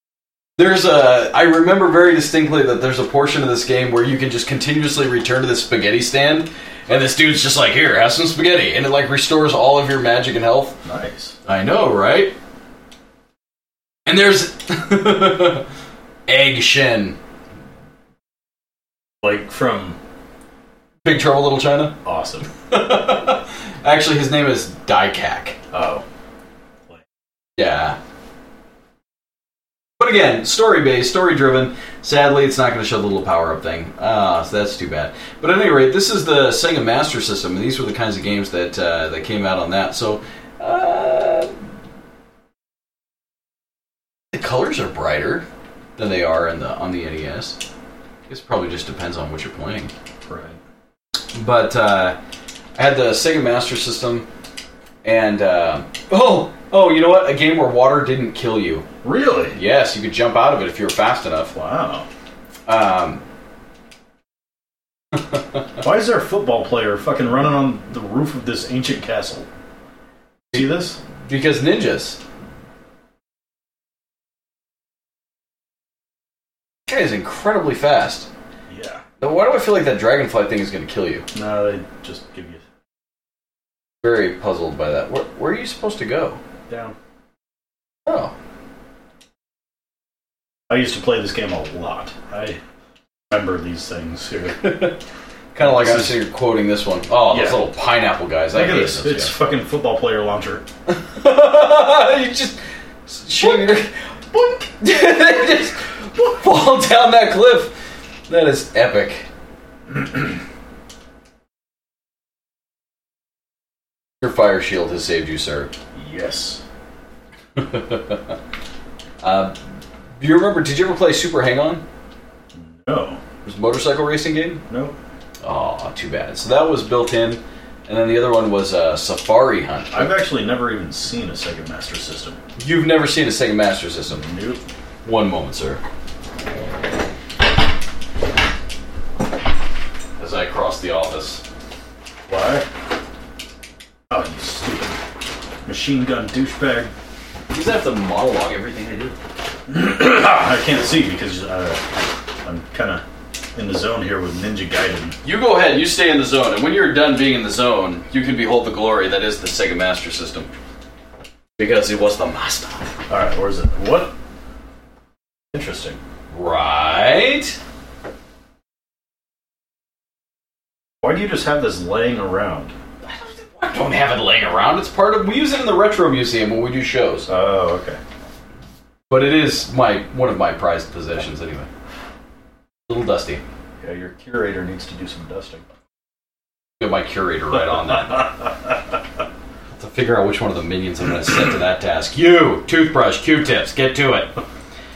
There's a. I remember very distinctly that there's a portion of this game where you can just continuously return to the spaghetti stand, and this dude's just like, "Here, have some spaghetti," and it like restores all of your magic and health. nice. I know, right? And there's Egg Shen, Like from Big Trouble Little China. Awesome. Actually, his name is Daikak. Oh. Yeah. But again, story based, story driven. Sadly, it's not going to show the little power up thing. Ah, so that's too bad. But at any rate, this is the Sega Master System, and these were the kinds of games that uh, that came out on that. So, uh, the colors are brighter than they are in the on the NES. I guess it probably just depends on what you're playing Right. but uh, I had the Sega Master System, and uh, oh, oh, you know what? A game where water didn't kill you. Really? Yes, you could jump out of it if you were fast enough. Wow. Um, Why is there a football player fucking running on the roof of this ancient castle? See this? because ninjas. This guy is incredibly fast. Yeah. Now, Why do I feel like that dragonfly thing is going to kill you? No, they just give you Very puzzled by that. Where, where are you supposed to go? down. Oh, I used to play this game a lot. I remember these things here. Look kind of like This I'm is- sitting here quoting this one. Oh, those Yeah. little pineapple guys. I at hate this. those It's guys. fucking football player launcher. you just shooting your boink. They just fall down that cliff. That is epic. your fire shield has saved you, sir. Yes. Uh, do you remember? Did you ever play Super Hang On? No. It was a motorcycle racing game. No. Oh, too bad. So that was built in, and then the other one was uh, Safari Hunt. I've actually never even seen a Sega Master System. You've never seen a Sega Master System. Nope. One moment, sir. As I cross the office. Why? Oh, you stupid machine gun douchebag. You just have to monologue everything I do. Ah, I can't see because uh, I'm kind of in the zone here with Ninja Gaiden. You go ahead, you stay in the zone, and when you're done being in the zone, you can behold the glory that is the Sega Master System. Because it was the master. All right, where is it? What? Interesting. Right? Why do you just have this laying around? I don't have it laying around. It's part of. We use it in the retro museum when we do shows. Oh, okay. But it is my one of my prized possessions anyway. A little dusty. Yeah, your curator needs to do some dusting. Get my curator right on that. Have to figure out which one of the minions I'm going to set to that task. You, toothbrush, Q-tips, get to it.